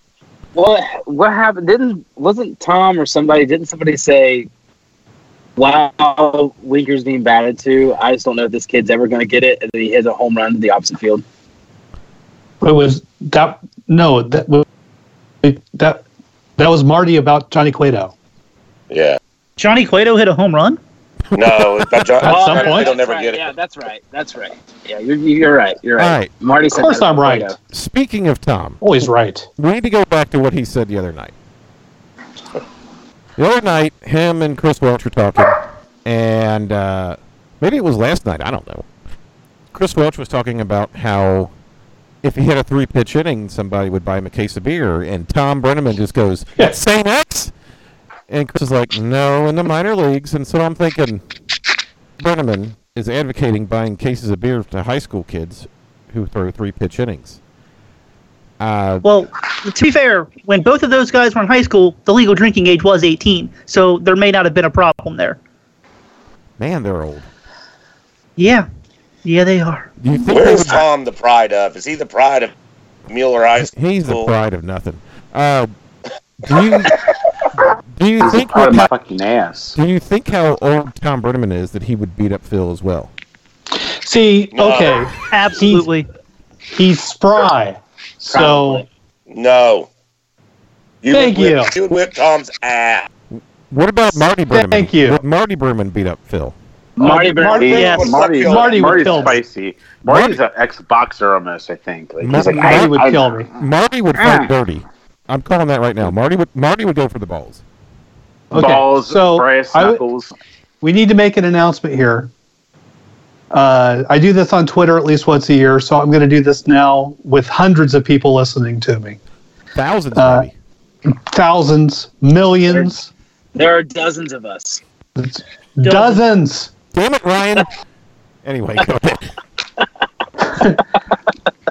Well, what happened? Didn't wasn't Tom or somebody? Didn't somebody say while Winker's being batted to, I just don't know if this kid's ever going to get it. And then he hits a home run to the opposite field. It was that no that was that that was Marty about Johnny Cueto. Yeah. Johnny Cueto hit a home run. No, it's not John, At Oh, some that's point. they'll never right. get it. Yeah, that's right. That's right. Yeah, you're, you're right. You're right. All right. Marty Of said course, that I'm about right. Cueto. Speaking of Tom, Always right. we need to go back to what he said the other night. The other night, him and Chris Welch were talking, and uh, maybe it was last night. I don't know. Chris Welch was talking about how if he had a three pitch inning, somebody would buy him a case of beer, and Tom Brenneman just goes, "That's St. X," and Chris is like, "No, in the minor leagues." And so I'm thinking, Brenneman is advocating buying cases of beer to high school kids who throw three pitch innings. Uh, Well, to be fair, when both of those guys were in high school, the legal drinking age was 18, so there may not have been a problem there. man, they're old. Yeah, yeah, they are. Do you think they Where's would- Tom the pride of? Is he the pride of Mueller High School? he's the pride of nothing? Uh, do you do you This is think part what, of my how, fucking ass. do you think how old Tom Brenneman is that he would beat up Phil as well? See, No. okay, Absolutely. he's spry. So No. You Thank would you. Whip, you would whip Tom's ass. What about Marty Brenneman? Thank you. Would Marty Brenneman beat up Phil? Marty Brenneman. Marty, Yes. Marty, Marty would Marty's kill me. spicy. Marty's an ex-boxer almost, I think. Like, he's Marty- like, Marty I- would I- kill me. Marty would Ah. fight dirty. I'm calling that right now. Marty would Marty would go for the balls. Okay, Balls, so brass I would- knuckles. we need to make an announcement here. Uh, I do this on Twitter at least once a year, so I'm going to do this now with hundreds of people listening to me. Thousands, Uh, maybe. Thousands, millions, There are dozens of us. dozens. Damn it, Ryan. anyway, go ahead.